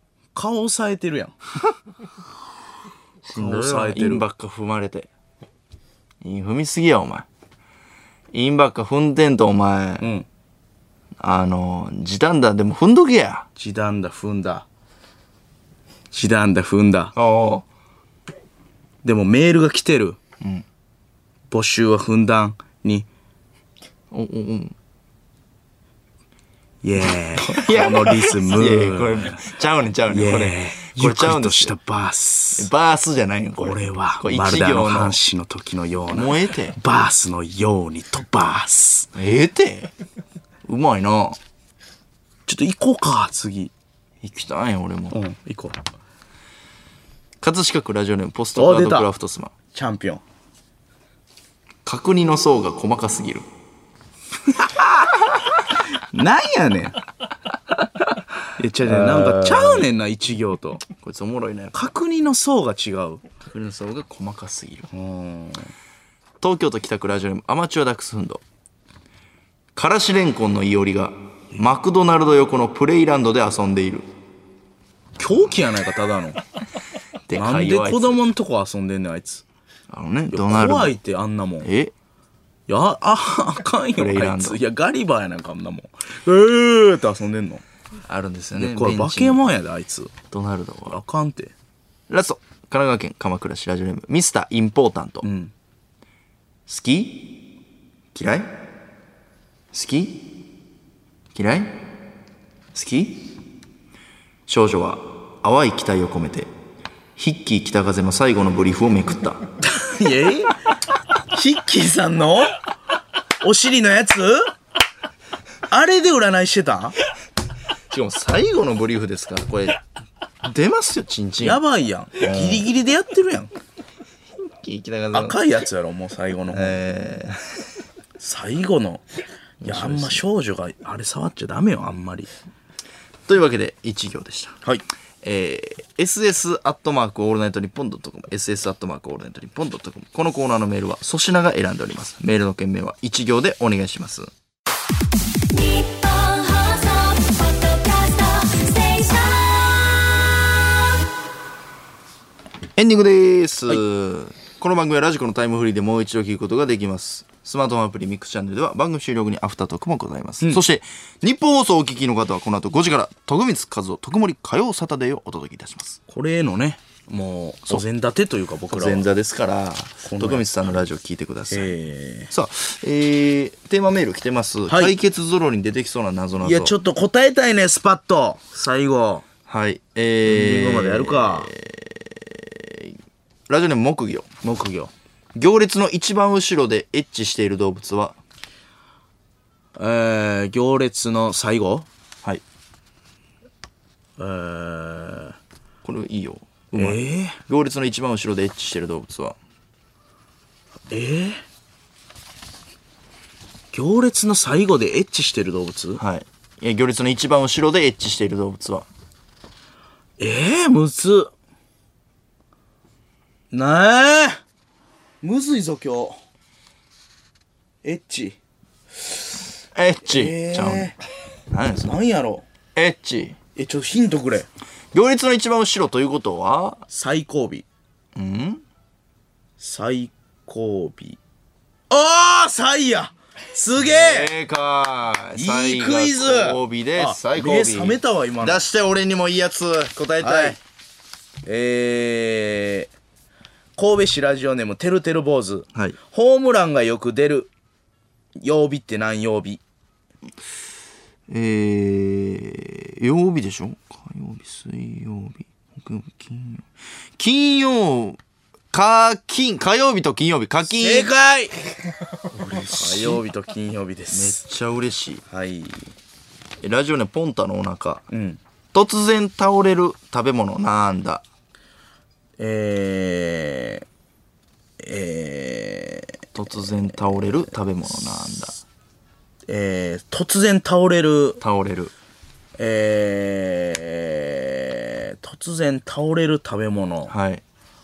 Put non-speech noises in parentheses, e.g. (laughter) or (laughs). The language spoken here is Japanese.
顔押さえてるやんしんどいわ抑えてるインばっか踏まれてイン踏みすぎやお前インばっか踏んでんとお前、うんあの時短だでも踏んどけや時短だ踏んだ時短だ踏んだおでもメールが来てる、募集は踏んだんにおおうんイエーイこのリズムいやいやこれちゃうねんちゃういねんやここれれ、こゆっれちゃうくりねとんしたバース。バースじゃないのこれ俺はこ、れマ一ルダの行の半紙の時のような、もうええてバースのようにとバース。ええてうまいなちょっと行こうか、次。行きたい俺も、うん、行こう。葛飾区ラジオネームポストカードクラフトスマンチャンピオン。角煮の層が細かすぎるなんや (laughs) ねん。いや、ちゃうねんなんかちゃうねんな、一行と。こいつおもろいね角煮の層が違う。角煮の層が細かすぎるうん。東京都北区ラジオネームアマチュアダックスフンドからしれんこんのいおりがマクドナルド横のプレイランドで遊んでいる狂気やないか、ただの。でなんで子供のとこ遊んでんねん、あいつ。あのねドナルド怖いって、あんなもん。えいや、あ、あかんよ、プレイラあいンドつ。いや、ガリバーやなんか、あんなもん。えーって遊んでんの。あるんですよねこれ、ベンバチにケモンやで、あいつ。ドナルドはあかんて。ラスト神奈川県鎌倉市ラジオネームミスターインポータント、ん好き嫌い好き嫌い好き少女は淡い期待を込めてヒッキー北風の最後のブリーフをめくったいやえヒッキーさんのお尻のやつあれで占いしてたしかも最後のブリーフですからこ (laughs) れ出ますよチンチンやばいやん。ギリギリでやってるやん。ヒッキー北風の赤いやつやろ、もう最後の方。えー最後の。いや、あんま少女があれ触っちゃダメよ、あんまり。というわけで1行でしたはい。えー、ss アットマークオールナイトニッポンドットコム ss アットマークオールナイトニッポンドットコムこのコーナーのメールは粗品が選んでおりますメールの件名は1行でお願いします日本放送ポッドキャストステーションエンディングです、この番組はラジコのタイムフリーでもう一度聞くことができますスマートフォンアプリミックスチャンネルでは番組終了後にアフタートークもございます、そして日本放送をお聞きの方はこの後5時から徳光和夫徳森火曜サタデーをお届けいたしますこれのね、もうお膳立てというか僕らは前座ですから徳光さんのラジオ聞いてください、えさあ、えー、テーマメール来てます、い解決ぞろに出てきそうな謎なーぞいやちょっと答えたいねスパッと最後はいえ最ー、後までやるか、ラジオネーム木魚木魚行列の一番後ろでエッチしている動物はえー、行列の最後はいえー、これいいよえー、行列の一番後ろでエッチしている動物はえー、行列の最後でエッチしてる動物はいいや行列の一番後ろでエッチしている動物はえー、むずっなえむずいぞ今日エッチエッチ、えーちゃうね何ですなんやろエッチえちょっとヒントくれ行列の一番後ろということは最後尾ん最後尾ああ最やすげ正え解いいクイズ最後尾であ最後尾目覚めたわ今の出して俺にもいいやつ答えたい、はいえー、神戸市ラジオネームてるてる坊主、はいホームランがよく出る曜日って何曜日えー、曜日でしょ火曜日水曜日木曜日金曜日金曜火金火曜日と金曜日課金正めっ解火曜日と金曜日ですちゃ嬉しいはいえラジオねポンタのお腹うん突然倒れる食べ物なんだえー、えー、突然倒れる食べ物なんだえー、突然倒れる倒れるえー、突然倒れる食べ物はいう